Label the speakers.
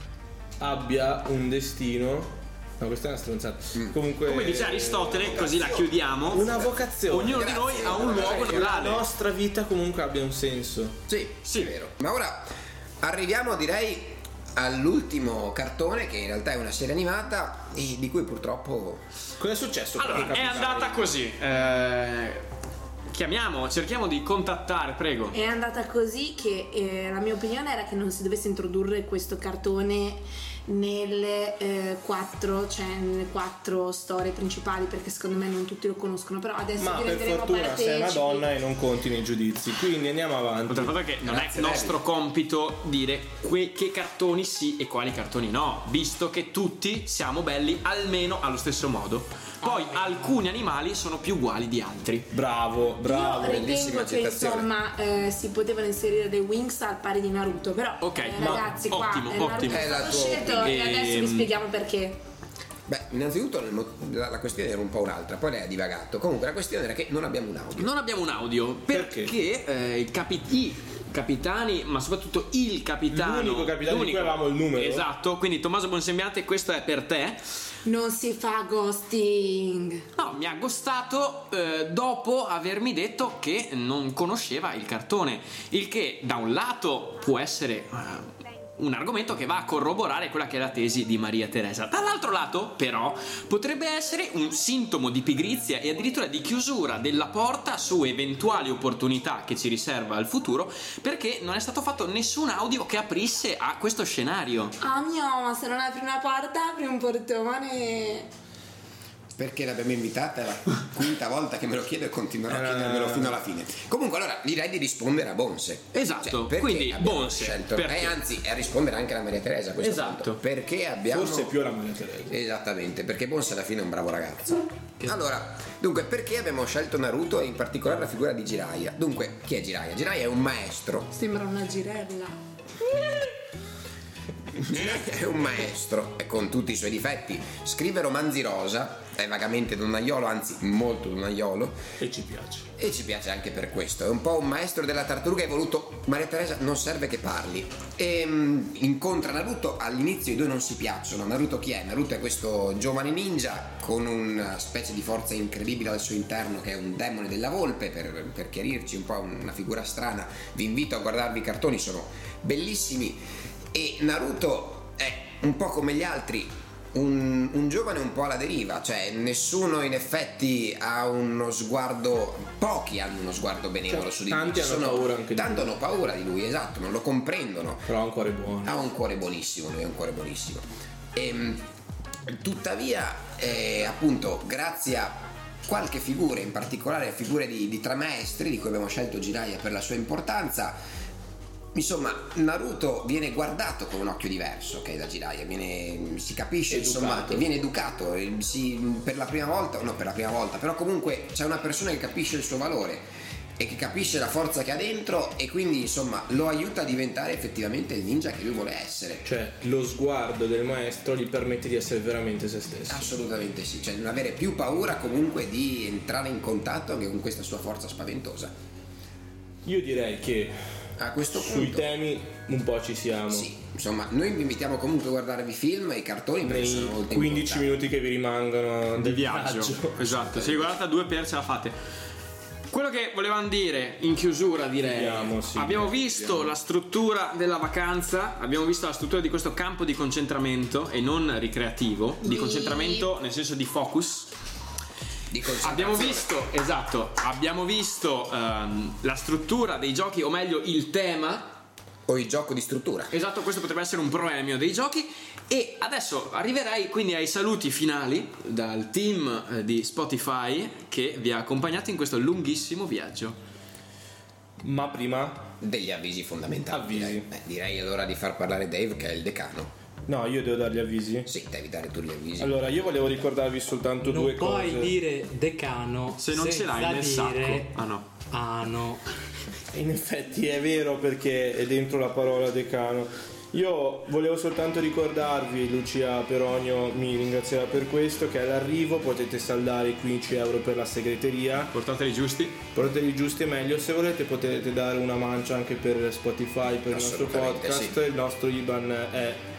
Speaker 1: abbia un destino. No, questa è una stronzata. Comunque,
Speaker 2: Come dice Aristotele, così la chiudiamo.
Speaker 1: Una vocazione.
Speaker 2: Ognuno di noi ha un luogo
Speaker 1: Che
Speaker 2: naturale.
Speaker 1: La nostra vita comunque abbia un senso.
Speaker 3: Sì, sì, è vero. Ma ora arriviamo direi all'ultimo cartone che in realtà è una serie animata e di cui purtroppo
Speaker 1: Cosa è successo?
Speaker 2: Allora, è andata così. Eh, chiamiamo, cerchiamo di contattare, prego.
Speaker 4: È andata così che eh, la mia opinione era che non si dovesse introdurre questo cartone nelle eh, quattro, cioè nelle quattro storie principali perché secondo me non tutti lo conoscono, però adesso
Speaker 1: Ma
Speaker 4: che
Speaker 1: per
Speaker 4: renderemo
Speaker 1: fortuna sei una
Speaker 4: partecipi-
Speaker 1: donna e non conti nei giudizi. Quindi andiamo avanti.
Speaker 2: Oltre al fatto che non è nostro compito dire que- che cartoni sì e quali cartoni no, visto che tutti siamo belli almeno allo stesso modo. Poi alcuni animali sono più uguali di altri.
Speaker 1: Bravo, bravo,
Speaker 4: Io ritengo che insomma eh, si potevano inserire le Wings al pari di Naruto, però
Speaker 2: Ok,
Speaker 4: eh,
Speaker 2: ma
Speaker 4: ragazzi qua
Speaker 2: ottimo,
Speaker 4: eh, Naruto
Speaker 2: ottimo.
Speaker 4: è
Speaker 2: È la
Speaker 4: stato
Speaker 2: tua
Speaker 4: scelto e
Speaker 2: opinione.
Speaker 4: adesso vi
Speaker 2: Ehm.
Speaker 4: spieghiamo perché.
Speaker 3: Beh, innanzitutto nel mo- la, la questione era un po' un'altra, poi lei ha divagato. Comunque la questione era che non abbiamo un audio.
Speaker 2: Non abbiamo un audio perché, eh, i capi- i capitani, ma soprattutto il capitano.
Speaker 1: L'unico capitano di cui avevamo il numero.
Speaker 2: Esatto, quindi Tommaso Bonsembiante, questo è per te.
Speaker 4: Non si fa ghosting.
Speaker 2: No, mi ha ghostato eh, dopo avermi detto che non conosceva il cartone, il che da un lato può essere eh, un argomento che va a corroborare quella che è la tesi di Maria Teresa. Dall'altro lato, però, potrebbe essere un sintomo di pigrizia e addirittura di chiusura della porta su eventuali opportunità che ci riserva il futuro, perché non è stato fatto nessun audio che aprisse a questo scenario.
Speaker 4: Ah mio, ma se non apri una porta, apri un portone.
Speaker 3: Perché l'abbiamo invitata è la quinta volta che me lo chiedo e continuerò a
Speaker 2: Eh.
Speaker 3: chiedermelo fino alla fine. Comunque allora direi di rispondere a Bonse.
Speaker 2: Esatto,
Speaker 3: perché
Speaker 2: quindi
Speaker 3: abbiamo
Speaker 2: Bonse,
Speaker 3: scelto-
Speaker 2: perché?
Speaker 3: Eh, anzi, è a rispondere anche alla Maria Teresa a questo
Speaker 2: Esatto.
Speaker 3: punto. Perché abbiamo
Speaker 1: Forse più alla Maria Teresa.
Speaker 3: Esattamente, perché Bonse alla fine è un bravo ragazzo. Allora, dunque, perché abbiamo scelto Naruto e in particolare la figura di Jiraiya? Dunque, chi è Jiraiya? Jiraiya è un maestro
Speaker 4: Sembra una girella.
Speaker 3: È un maestro, e con tutti i suoi difetti. Scrive romanzi rosa, è vagamente donnaiolo, anzi molto donnaiolo. E ci piace. E ci piace anche per questo. È un po' un maestro della tartaruga evoluto. Maria Teresa non serve che parli. E mh, incontra Naruto, all'inizio i due non si piacciono. Naruto chi è? Naruto è questo giovane ninja con una specie di forza incredibile al suo interno che è un demone della volpe, per, per chiarirci un po' una figura strana. Vi invito a guardarvi i cartoni, sono bellissimi. E Naruto è un po' come gli altri, un, un giovane un po' alla deriva, cioè nessuno in effetti ha uno sguardo, pochi hanno uno sguardo benevolo
Speaker 1: Cioè,
Speaker 3: su di
Speaker 1: tanti
Speaker 3: lui.
Speaker 1: hanno paura anche di
Speaker 3: tanto
Speaker 1: lui.
Speaker 3: hanno paura di lui, esatto, non lo comprendono.
Speaker 1: Però ha un cuore buono.
Speaker 3: Ha un cuore buonissimo, lui ha un cuore buonissimo. Ehm, tuttavia, eh, appunto, grazie a qualche figura, in particolare figure di, di tre maestri, di cui abbiamo scelto Jiraiya per la sua importanza, Insomma, Naruto viene guardato con un occhio diverso che è da Jiraiya, viene, si capisce,
Speaker 1: Educato.
Speaker 3: insomma, viene educato, eh, si- per la prima volta, no per la prima volta, però comunque c'è una persona che capisce il suo valore e che capisce la forza che ha dentro e quindi insomma lo aiuta a diventare effettivamente il ninja che lui vuole essere.
Speaker 1: Cioè, lo sguardo del maestro gli permette di essere veramente se stesso.
Speaker 3: Assolutamente sì, cioè non avere più paura comunque di entrare in contatto anche con questa sua forza spaventosa.
Speaker 1: Io direi che
Speaker 3: a questo
Speaker 1: sui
Speaker 3: punto-
Speaker 1: temi un po' ci siamo.
Speaker 3: Sì, insomma, noi vi invitiamo comunque a guardarvi i film e i cartoni perché sono
Speaker 1: Nei
Speaker 3: molto
Speaker 1: 15 minuti che vi rimangono
Speaker 2: di viaggio. Esatto, se guardate a due per ce la fate. Quello che volevamo dire in chiusura direi, abbiamo visto la struttura della vacanza, abbiamo visto la struttura di questo campo di concentramento e non ricreativo, di
Speaker 1: Sì.
Speaker 2: concentramento nel senso di focus. abbiamo visto, esatto, abbiamo visto ehm, la struttura dei giochi, o meglio il tema.
Speaker 3: O il gioco di struttura.
Speaker 2: Esatto, questo potrebbe essere un premio dei giochi. E adesso arriverei quindi ai saluti finali dal team eh, di Spotify che vi ha accompagnato in questo lunghissimo viaggio.
Speaker 1: Ma prima
Speaker 3: degli avvisi fondamentali. Direi. Beh, direi allora di far parlare Dave che è il decano.
Speaker 1: No, io devo dare gli avvisi.
Speaker 3: Sì, devi dare tu gli avvisi.
Speaker 1: Allora, io volevo ricordarvi soltanto
Speaker 5: Non
Speaker 1: due
Speaker 5: puoi
Speaker 1: cose.
Speaker 5: dire decano
Speaker 1: Se non ce l'hai
Speaker 5: senza
Speaker 1: nel sacco.
Speaker 5: dire
Speaker 2: Ah no.
Speaker 5: ano.
Speaker 1: In effetti è vero perché è dentro la parola decano. Io volevo soltanto ricordarvi, Lucia Peronio mi ringrazierà per questo, che all'arrivo potete saldare i 15 euro per la segreteria.
Speaker 2: Portateli giusti.
Speaker 1: Portateli giusti è meglio, se volete potete dare una mancia anche per Spotify, per il nostro
Speaker 2: Assolutamente,
Speaker 1: podcast. Il nostro IBAN è